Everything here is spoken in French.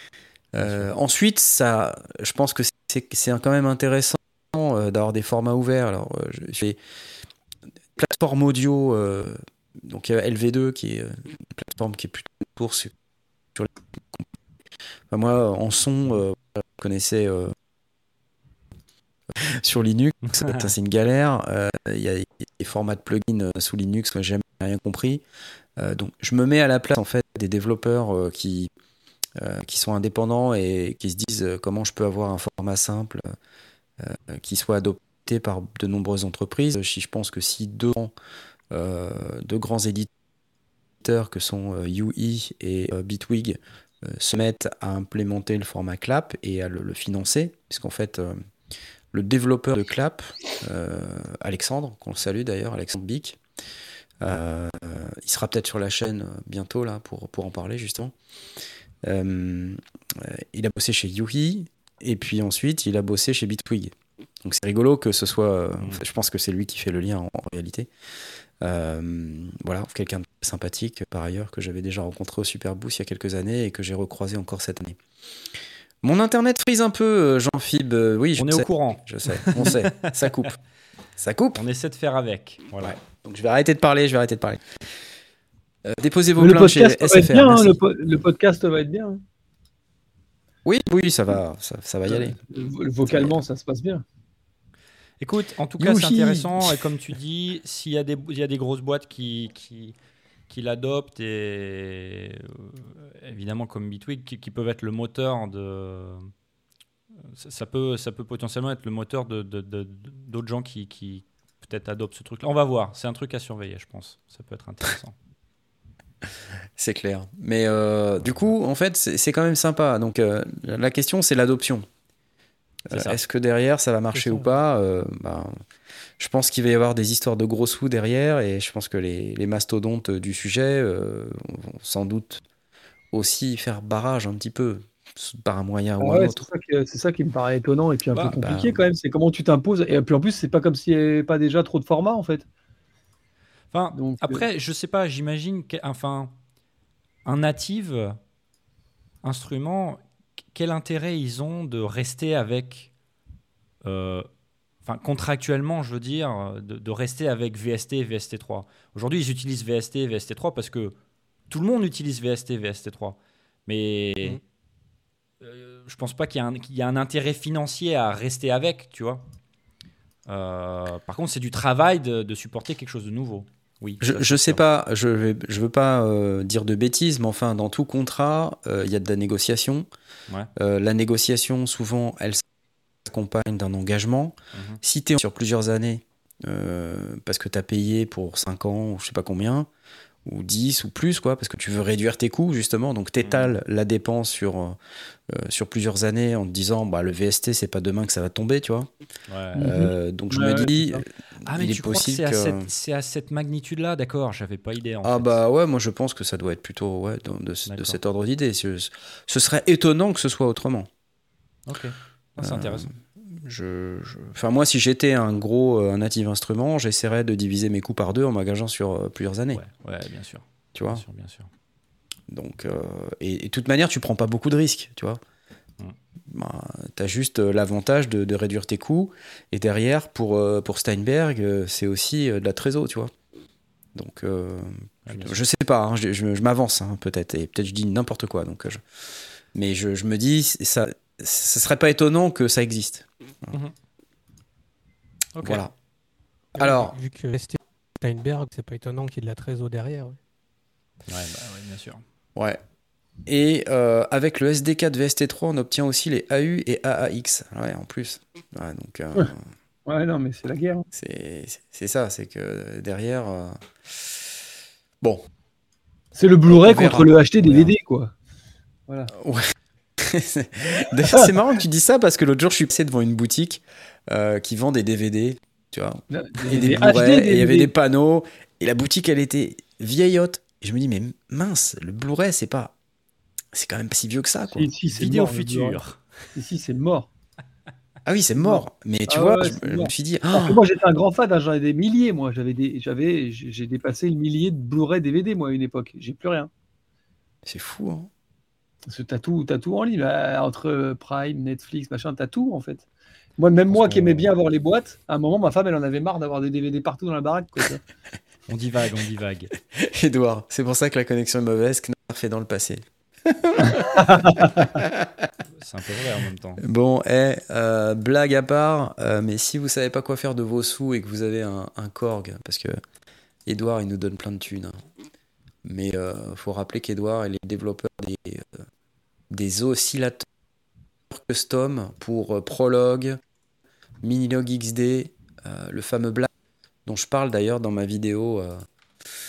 Ensuite, ça, je pense que c'est quand même intéressant d'avoir des formats ouverts. Alors, je fais plateforme audio, donc il y a LV2 qui est une plateforme qui est plutôt pour sur, les- Enfin, moi, en son, je connaissais sur Linux, ça c'est une galère. Euh, Il y formats de plugins euh, sous Linux, j'ai jamais rien compris. Euh, donc, je me mets à la place en fait des développeurs euh, qui qui sont indépendants et qui se disent comment je peux avoir un format simple qui soit adopté par de nombreuses entreprises. Si je pense que si deux, deux grands éditeurs que sont euh, UI et Bitwig se mettent à implémenter le format Clap et à le, financer, puisqu'en fait le développeur de Clap, euh, Alexandre, qu'on salue d'ailleurs, Alexandre Bic, euh, il sera peut-être sur la chaîne bientôt là pour, pour en parler justement. Euh, il a bossé chez Yuhi et puis ensuite il a bossé chez Bitwig. Donc c'est rigolo que ce soit. euh, Mm. Je pense que c'est lui qui fait le lien en, en réalité. Euh, voilà, quelqu'un de sympathique par ailleurs, que j'avais déjà rencontré au Super Boost il y a quelques années et que j'ai recroisé encore cette année. Mon internet frise un peu, euh, Jean-Phib. euh, Oui, je On est sais. au courant. Je sais, on sait. Ça coupe. Ça coupe. On essaie de faire avec. Voilà. Ouais. Donc je vais arrêter de parler, je vais arrêter de parler. Euh, déposez vos plaintes chez podcast, va être SFR. bien, hein, le, po- le podcast va être bien. hein. Oui, oui, ça va, ça, ça va y aller. Vocalement, ça se passe bien. Écoute, en tout cas, c'est intéressant. Et comme tu dis, s'il y, a des- il y a des grosses boîtes qui, qui, qui l'adoptent et euh, évidemment comme Bitwig, qui, qui peuvent être le moteur de. Ça, ça peut, ça peut potentiellement être le moteur de, de- de- d'autres gens qui, qui peut-être adoptent ce truc-là. On va voir. C'est un truc à surveiller, je pense. Ça peut être intéressant. C'est clair. Mais euh, du coup, en fait, c'est c'est quand même sympa. Donc euh, la question, c'est l'adoption. C'est Euh. Est-ce que derrière, ça va marcher ou pas Euh, ben, Je pense qu'il va y avoir des histoires de gros sous derrière et je pense que les, les mastodontes du sujet euh, vont sans doute aussi faire barrage un petit peu par un moyen ou Ah un ouais, autre. c'est ça, qui- c'est ça qui me paraît étonnant et puis un Bah, peu compliqué bah. quand même. C'est comment tu t'imposes. Et puis en plus, c'est pas comme s'il n'y avait pas déjà trop de formats en fait. Enfin, Donc, euh, après, je sais pas, j'imagine enfin, un native instrument, quel intérêt ils ont de rester avec, euh, enfin, contractuellement, je veux dire, de, de rester avec VST et VST3. Aujourd'hui, ils utilisent VST et VST3 parce que tout le monde utilise VST et VST3. Mais Mhm. euh, je pense pas qu'il y, a un- qu'il y a un intérêt financier à rester avec, tu vois. Euh, par contre, c'est du travail de, de supporter quelque chose de nouveau. Oui. Je, je sais pas, je vais, je veux pas euh, dire de bêtises, mais enfin, dans tout contrat, euh, il y a de la négociation. Ouais. La négociation, souvent, elle s'accompagne d'un engagement. Mhm. Si tu es sur plusieurs années, euh, parce que tu as payé pour 5 ans ou je sais pas combien, ou 10 ou plus, quoi, parce que tu veux réduire tes coûts, justement, donc tu étales la dépense sur, euh, sur plusieurs années en te disant, bah, le VST, c'est pas demain que ça va tomber, tu vois. Ouais. Euh, donc je Ouais, me dis. Ah, mais il tu est crois que possible c'est à, que- cette, c'est à cette magnitude-là? D'accord, j'avais pas idée en Ah fait. bah ouais, moi je pense que ça doit être plutôt ouais, de, de- cet ordre d'idée. Ce, ce serait étonnant que ce soit autrement. Ok. Ah, c'est Euh, intéressant. Je, je- Enfin moi si j'étais un gros euh, un native instrument, j'essaierais de diviser mes coûts par deux en m'engageant sur euh, plusieurs années. Ouais, ouais, bien sûr. Tu vois Bien sûr, bien sûr. Donc euh, et, et de toute manière tu prends pas beaucoup de risques, tu vois. Mm. Bah, t'as juste euh, l'avantage de, de réduire tes coûts et derrière pour euh, pour Steinberg c'est aussi de la trésor, tu vois. Donc euh. Je sais pas, hein, je, je- je m'avance hein, peut-être, et peut-être je dis n'importe quoi. Donc, je- Mais je, je me dis, ça, ce serait pas étonnant que ça existe. Ok. Voilà. Alors- vu que ST Steinberg, c'est pas étonnant qu'il y ait de la trésor derrière. ouais. Ouais, bah, ouais, bien sûr. Ouais. Et euh, avec le SDK de VST3, on obtient aussi les AU et AAX. Ouais, en plus. Ouais, donc, euh, Ouais. Ouais, non, mais c'est la guerre. hein. c'est c'est ça, c'est que derrière. euh, Bon. C'est le Blu-ray contre le HD DVD, quoi. Voilà. D'ailleurs, c'est marrant que tu dis ça parce que l'autre jour, je suis passé devant une boutique euh, qui vend des DVD, tu vois. et des Des Blu-ray, et il y avait DVD. des panneaux, et la boutique, elle était vieillotte. Et je me dis, mais mince, le Blu-ray, c'est pas. C'est quand même pas si vieux que ça, quoi. Si, si, Vidéo future. Ici, c'est mort. Ah oui, c'est mort. Mais tu Ah vois, ouais, je, me suis dit, ah, que moi, j'étais un grand fan, hein, j'en avais des milliers, moi. J'avais des, j'avais, j'ai dépassé le millier de Blu-ray DVD, moi, à une époque. J'ai plus rien. c'est fou, hein. Parce que t'as tout, en ligne, là, entre Prime, Netflix, machin, t'as tout, en fait. Moi, même moi qui aimais bien avoir les boîtes, à un moment, ma femme, elle en avait marre d'avoir des DVD partout dans la baraque, quoi. On divague, on divague. Edouard, c'est pour ça que la connexion est mauvaise, Knarf fait dans le passé. C'est un peu vrai en même temps. Bon, eh, euh, blague à part, euh, mais si vous savez pas quoi faire de vos sous et que vous avez un, un Korg, parce que Edouard, il nous donne plein de thunes. hein. Mais euh, faut rappeler qu'Edouard, il est le développeur des, euh, des oscillateurs custom pour euh, Prolog, Minilog XD, euh, le fameux blague dont je parle d'ailleurs dans ma vidéo. euh,